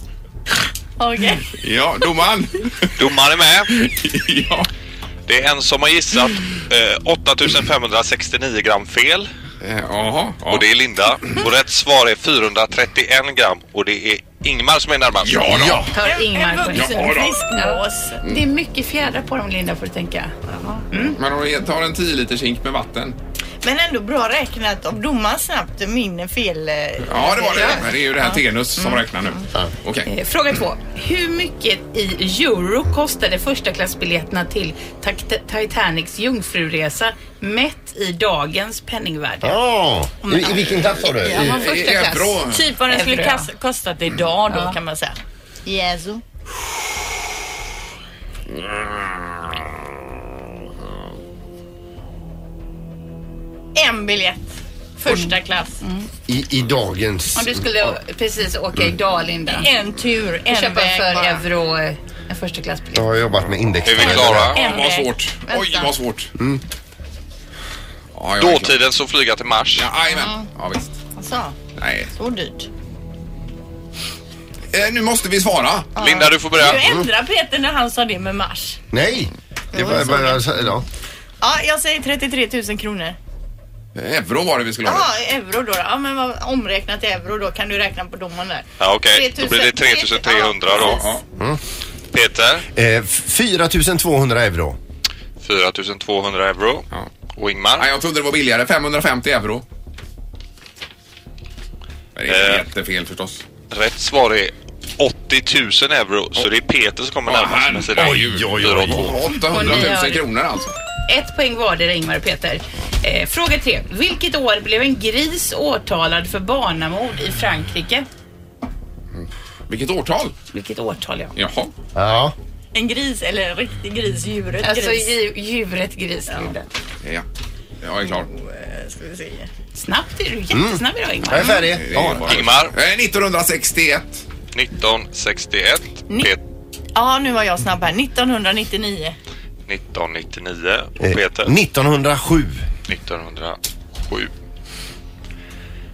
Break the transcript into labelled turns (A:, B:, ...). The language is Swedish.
A: Okej.
B: Ja, domaren.
C: domaren är med.
B: ja.
C: Det är en som har gissat eh, 8569 gram fel
B: Eh, Jaha. ja.
C: och det är Linda. Och rätt svar är 431 gram och det är Ingmar som är närmast.
B: Ja, då.
D: Ja.
E: Hör Ingmar
A: En
E: på det.
B: Ja,
A: vuxen
B: då.
A: fiskmås.
E: Det är mycket fjädrar på dem Linda får du tänka.
B: Mm. Men om vi tar en 10 liters hink med vatten.
A: Men ändå bra räknat av domaren snabbt minner fel. eh,
B: Ja, det var det.
A: Ja.
B: Men det är ju det här Tenus
C: Mm.
B: som räknar nu. Okej.
E: Eh, Fråga två. Hur mycket i euro kostade första klassbiljetterna till Tac- Titanics jungfruresa mätt i dagens penningvärde?
D: Ja. I, Ah, I vilken klass sa du? I-
E: Ja, första
B: I- i
E: klass.
B: euro.
A: Typ vad den skulle
E: Euro.
A: kas- kostat idag då kan man säga. Yes. En biljett. Första klass.
D: I, i dagens...
E: Om du skulle precis åka idag Linda
A: Mm. En tur,
E: och
A: en
E: köpa
A: väg
E: för
A: bara.
E: euro eh, en första klassbiljett.
D: Jag har jobbat med index. Mm.
C: Är vi klara?
B: Ja, vad
A: väg.
B: svårt. Oj,
A: Vänta.
B: vad svårt. Ja, jag är klar.
C: Dåtiden som flyga till Mars.
B: Ja,
A: Mm,
B: jajamän. Ja, visst.
A: Alltså,
B: Nej.
A: så dyrt.
B: Eh, nu måste vi svara.
C: Linda, du får börja.
A: Du ändrar Peter när han sa det med mars.
D: Mm. Nej. Det var bara... Ja.
A: Ja, jag säger 33 000 kronor.
B: Eh, Euro var det vi skulle
A: Ja,
B: ha.
A: euro då. Ja, men vad, omräknat till euro då kan du räkna på domaren där.
C: Ja, okej. Då
A: 3000,
C: blir det 3300 då.
A: precis.
B: Ja.
C: Peter,
D: Eh, 4200 euro.
C: 4200 euro.
B: Ja.
C: Och
B: Nej,
C: Ingmar,
B: jag trodde det var billigare. 550 euro. Men det är
C: Eh.
B: jättefel förstås.
C: rätt svar är 80 000 euro. Så det är Peter som kommer närmast med sina
D: Oj, oj, oj.
C: 482.
B: 800 000 kronor alltså.
E: Ett poäng vardera Ingmar och Peter. Eh, fråga tre. Vilket år blev en gris åtalad för barnamord i Frankrike?
B: Vilket årtal?
E: Vilket årtal ja.
B: Jaha.
D: Ja.
A: En gris eller en riktig gris, djuret
E: Alltså
A: gris.
E: dju- djuret gris. Linda.
B: Ja. Jag är klar.
A: Eh, Ska vi se.
E: Snabbt är du. Jättesnabb idag Ingmar.
D: Mm. Jag är färdig.
B: Det är
D: Ja.
B: bara-
C: Ingmar.
B: Eh, 1961.
C: 1961.
A: Ni-
C: Peter.
A: Ja, nu var jag snabb här. 1999.
C: 1999 och
D: Eh,
C: Peter
D: 1907.
C: 1907.